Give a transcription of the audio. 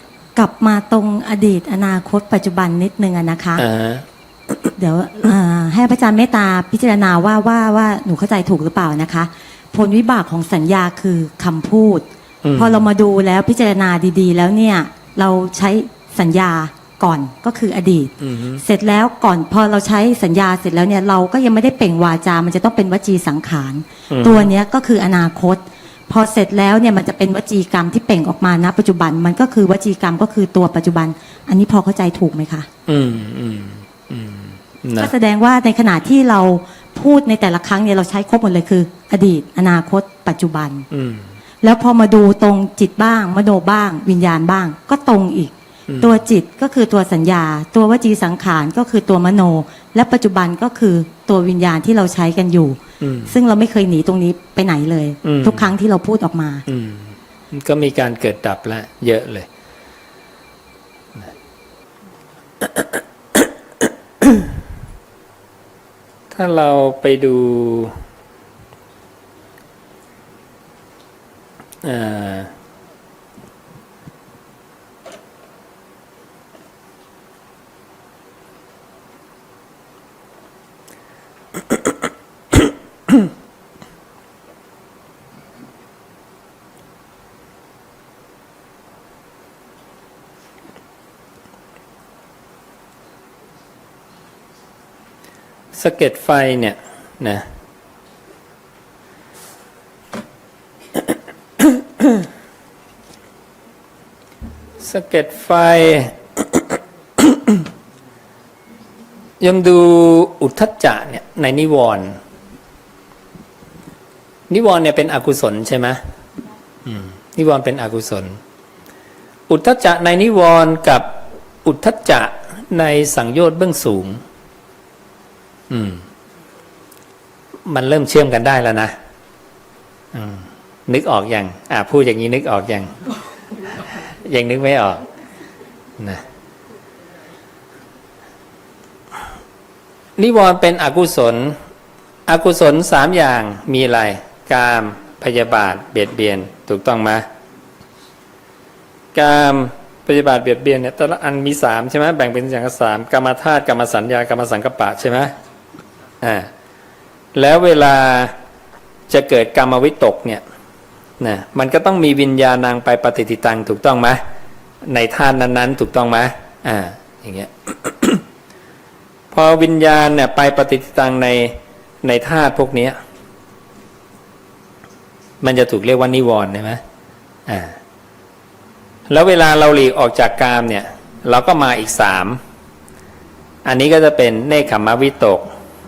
กลับมาตรงอดีตอนาคตปัจจุบันนิดนึงอะนะคะอ่าฮะเดี๋ยวอ่าให้พระอาจารย์เมตตาพิจารณาว่าว่าว่าหนูเข้าใจถูกหรือเปล่านะคะ ผลวิบากของสัญญาคือคำพูดมพอเรามาดูแล้วพิจารณาดีๆ แล้วเนี่ย เราใช้สัญญาก่อนก็คืออดีตอืมฮึเสร็จแล้วก่อนพอเราใช้สัญญาเสร็จแล้วเนี่ยเราก็ยังไม่ได้เปล่งวาจา มันจะต้องเป็นวจีสังขารอืมตัวเนี้ยก็คืออนาคต พอเสร็จแล้วเนี่ยมันจะเป็นวจีกรรมที่เปล่งออกมาณปัจจุบันมันก็คือวจีกรรมก็คือตัวปัจจุบัน อันนี้พอเข้าใจถูกไหมคะอืมอืมอืมนะก็แสดงว่าในขณะที่เราพูดในแต่ละครั้งเนี่ยเราใช้ครบหมดเลยคือ อดีต อนาคต ปัจจุบันอืมแล้วพอมาดูตรงจิตบ้าง มโนบ้าง วิญญาณบ้าง ก็ตรงอีกอืมตัวจิตก็คือตัวสัญญา ตัววจีสังขารก็คือตัวมโน และปัจจุบันก็คือตัววิญญาณที่เราใช้กันอยู่อืม ซึ่งเราไม่เคยหนีตรงนี้ไปไหนเลยอืมทุกครั้งที่เราพูดออกมาอืมก็มีการเกิดดับแล้วเยอะเลย ถ้าเราไปดูเอ่อะเก็ดไฟเนี่ยนะสะเก็ดไฟยมดูอุทธัจจะเนี่ยในนิวรณ์นิวรณ์เนี่ยเป็นอกุศลใช่ไหมอืมนิวรณ์เป็นอกุศล อุทธัจจะในนิวรณ์กับอุทธัจจะในสังโยชน์เบื้องสูง อืม มันเริ่มเชื่อมกันได้แล้วนะอืมนึกออกอยัง อ่าพูดอย่างนี้นึกออกอยัง ยังนึกไม่ออกนะนิวรณ์เป็นอกุศล อกุศลสามอย่างมีอะไร กาม พยาบาท เบียดเบียน ถูกต้องไหมกามพยาบาทเบียดเบียนเนี่ยแต่ละอันมีสามใช่ไหมแบ่งเป็นอย่างละสามกรรมธาตุกรรมสัญญากรรมสังกปะใช่ไหม อ่าแล้วเวลาจะเกิดกรรมวิตกเนี่ยนะมันก็ต้องมีวิญญาณนางไปปฏิติตังถูกต้องไหมในธาตุนั้นๆ ถูกต้องไหมอ่าอย่างเงี้ยพอวิญญาณเนี่ยไปปฏิติตังในในธาตุพวกเนี้ยมันจะถูกเรียกว่านิวรณ์ใช่ไหมอ่าแล้วเวลาเราหลีกออกจากกามเนี่ย เราก็มาอีกสามอันนี้ก็จะเป็นเนคขมวิตก